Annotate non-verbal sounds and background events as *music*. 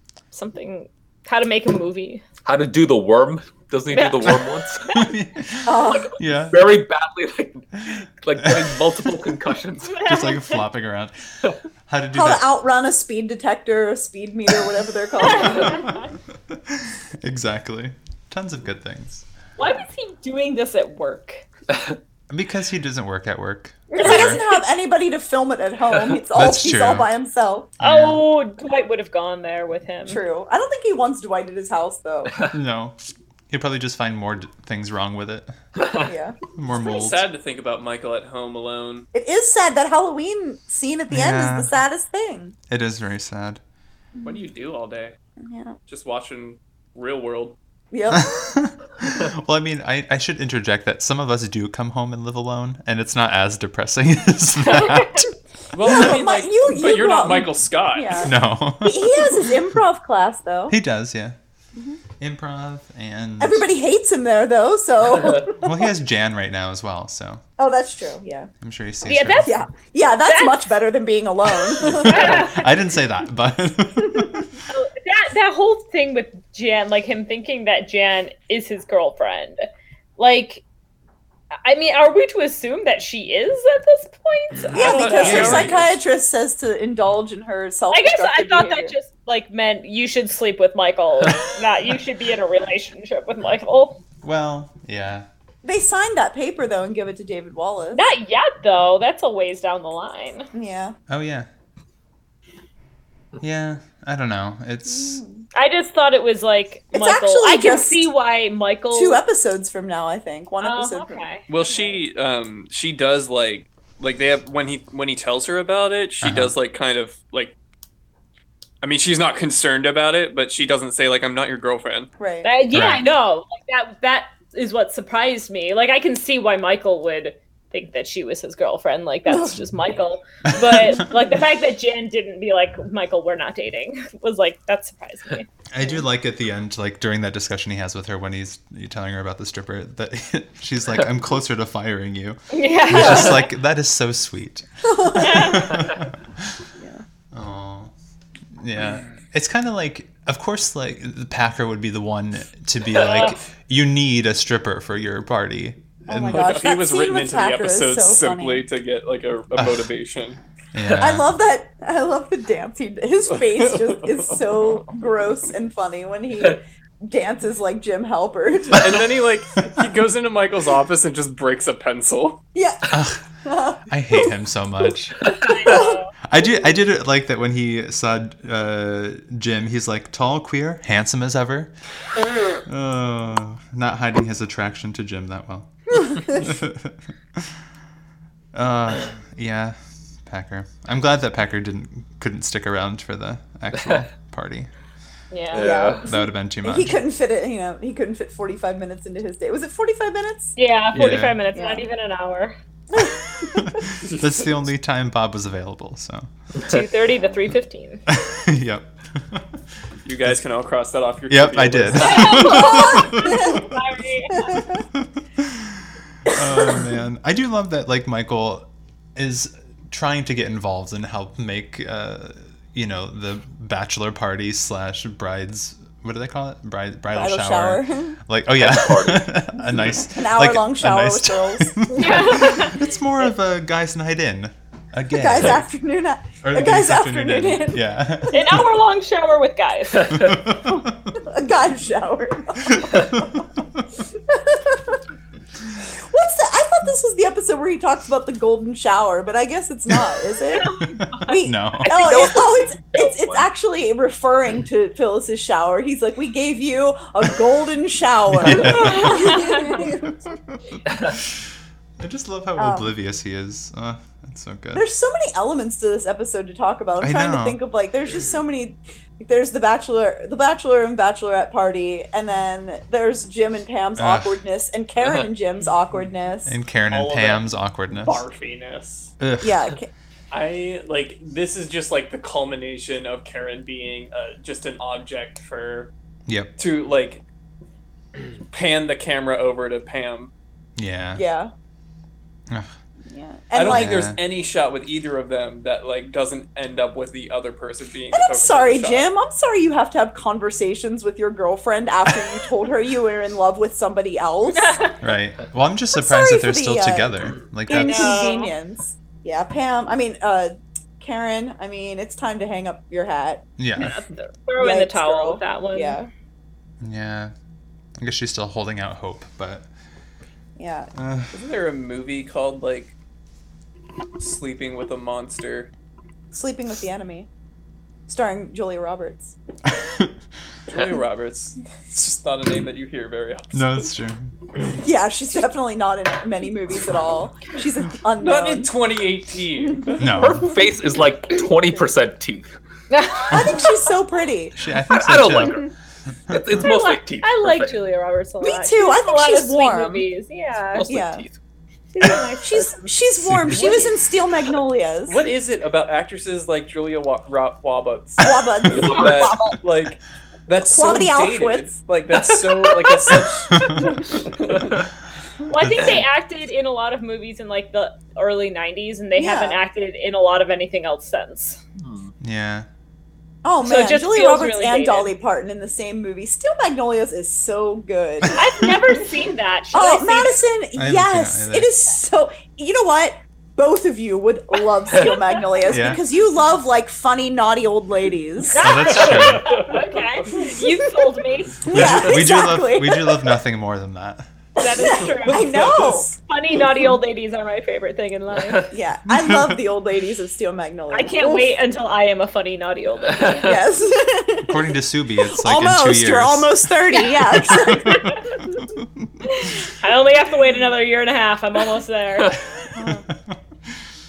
something. How to make a movie. *laughs* How to do the worm? Doesn't he do the worm once? *laughs* Oh, yeah, Very badly, like like getting multiple concussions. *laughs* just like flopping around. How to do how that? to outrun a speed detector, a speed meter, whatever *laughs* they're called. *laughs* exactly. Tons of good things. *laughs* Why was he doing this at work? Because he doesn't work at work. Because he doesn't have anybody to film it at home. It's all That's he's true. all by himself. Oh, Dwight would have gone there with him. True. I don't think he wants Dwight at his house though. No. He'd probably just find more d- things wrong with it. Yeah. More Pretty mold. sad to think about Michael at home alone. It is sad that Halloween scene at the end Yeah. is the saddest thing. It is very sad. What do you do all day? Yeah. Just watching Real World. Yep. *laughs* well, I mean, I, I should interject that some of us do come home and live alone, and it's not as depressing *laughs* as *laughs* that. Well, Yeah, *laughs* I mean, but like, you- but you you're not brought- Michael Scott. Yeah. no. he has his improv class though. Mm-hmm. he does, yeah. improv and Everybody hates him there though, so well, he has Jan right now as well, so oh, that's true. Yeah, I'm sure he sees Yeah, her. that's- yeah, yeah. That's, That's- much better than being *laughs* alone. *laughs* I didn't say that, but *laughs* that that whole thing with Jan, like him thinking that Jan is his girlfriend, like. I mean, are we to assume that she is at this point? yeah, because Yeah, her right. psychiatrist says to indulge in her self. I guess I thought that just like meant you should sleep with Michael, not you should be in a relationship with Michael. well, yeah. they signed that paper though and give it to David Wallace. Not yet, though. That's a ways down the line. yeah, Oh yeah. Yeah, I don't know. It's I just thought it was like It's Michael. actually I can just see why Michael. two episodes from now, I think. One Oh, episode. From now. okay. Well, she um she does like like they have when he when he tells her about it, she Uh-huh. does like kind of like I mean, she's not concerned about it, but she doesn't say like I'm not your girlfriend. Right. That- yeah, I Right. know. Like that. That is what surprised me. Like I can see why Michael would think that she was his girlfriend. Like that's *laughs* just Michael. But like the fact that Jan didn't be like Michael, we're not dating, *laughs* was like that surprised *laughs* me. I do like at the end, like during that discussion he has with her when he's telling her about the stripper, that *laughs* she's like, "I'm closer to firing you." Yeah. It's just like that is so sweet. Oh, yeah. It's kind of like, of course, like the Packer would be the one to be like, you need a stripper for your party. Oh my And- gosh, he that was scene written with into Packer the is episode so simply funny. to get like a, Uh. a motivation. yeah. *laughs* I love that. I love the dance. He, his *laughs* face just is so gross and funny when he dances like Jim Halpert. *laughs* and then he like he goes into Michael's office and just breaks a pencil. Yeah. *laughs* Ugh, I hate him so much. *laughs* I know. I do. I did it like that when he saw uh, Jim. He's like tall, queer, handsome as ever. Oh, not hiding his attraction to Jim that well. uh, yeah, Packer. I'm glad that Packer didn't couldn't stick around for the actual party. Yeah. yeah. Yeah. That would have been too He much. couldn't fit it, you know, he couldn't fit 45 minutes into his day. Was it 45 minutes? 45 Yeah. minutes, Yeah. not even an hour. *laughs* That's the only time Bob was available. So, *laughs* 2.30 to 3.15. yep, You guys can all cross that off your yep, trivia I list. did. *laughs* Sorry. *laughs* oh man, I do love that. Like Michael is trying to get involved and help make, uh, you know, the bachelor party slash brides. What do they call it? Bride, bridal, Bridal shower. shower. Like oh yeah, party. *laughs* a nice *laughs* An hour like, long a shower nice with time. *laughs* girls. it's more of a guys' night in. Again, *laughs* Guys afternoon. A Or a guy's afternoon. in. *laughs* Yeah. *laughs* An hour long shower with guys. *laughs* A guy's shower. *laughs* What's that? I thought this was the episode where he talks about the golden shower, but I guess it's not, is it? Wait, no. Oh, that was- it- oh, it's, it's, one. it's actually referring to Phyllis's shower. He's like, we gave you a *laughs* golden shower. *laughs* I just love how Oh. oblivious he is. Uh, that's so good. There's so many elements to this episode to talk about. I'm I trying know. to think of like, there's just so many. like, There's the bachelor, the bachelor and bachelorette party, and then there's Jim and Pam's Ugh. awkwardness, and *laughs* Karen and Jim's awkwardness. And Karen and All of that Pam's awkwardness. Barfiness. Ugh. *laughs* yeah, K- I like this is just like the culmination of Karen being uh, just an object for Yep. to like pan the camera over to Pam. Yeah. yeah, Ugh. yeah. I And don't like, think Yeah. there's any shot with either of them that like doesn't end up with the other person being. And the I'm focus of sorry, the shot. Jim. I'm sorry you have to have conversations with your girlfriend after you told her you were in love with *laughs* somebody else. Right. Well, I'm just surprised sorry that they're for the, still uh, together. Like that's. know. Inconvenience. Yeah, Pam. I mean, uh, Karen. I mean, it's time to hang up your hat. Yeah. Throw in the Yikes, towel girl. with that one. *laughs* Yeah, Yeah. I guess she's still holding out hope, but. yeah. Uh, *laughs* Isn't there a movie called like Sleeping with a Monster? Sleeping with the Enemy, starring Julia Roberts. *laughs* Julia Roberts. It's just not a name that you hear very often. no, that's true. Yeah, she's definitely not in many movies at all. *laughs* She's an unknown. Not *laughs* in 2018. No. Her face is like 20% teeth. I think she's so pretty. She, I, think I, so I don't too. like her. It's, it's I mostly like, teeth. I Her like face. Julia Roberts a lot. Me She's too. in I a think lot of she's sweet warm. Movies. Yeah. Mostly Yeah. teeth. *laughs* She's a nice She's person. she's warm. She was in Steel Magnolias. *laughs* What is it about actresses like Julia Wa- Ro- Roberts Wabba. that *laughs* like That's so Quality dated. outfits. Like that's so like that's *laughs* such Well, I think they acted in a lot of movies in like the early '90s, and they Yeah. haven't acted in a lot of anything else since. *laughs* yeah. Oh So it man, just Julia feels Roberts really and dated. Dolly Parton in the same movie. Steel Magnolias is *laughs* so good. I've *laughs* never seen that. Should I oh, see Madison, I haven't yes, seen it it either. is so. You know what? Both of you would love *laughs* Steel Magnolias Yeah. because you love like funny, naughty old ladies. Oh, that's true. okay, you sold me. We, *laughs* Yeah, do, we do exactly. love we do love nothing more than that. *laughs* That is true. *laughs* I know. Funny, naughty old ladies are my favorite thing in life. *laughs* Yeah, I love the old ladies of Steel Magnolias. I can't Oof. wait until I am a funny, naughty old lady. Yes, *laughs* According to Subi, it's like in two almost. years. You're almost *laughs* thirty. *laughs* Yeah, exactly. *laughs* I only have to wait another year and a half. I'm almost *laughs* there.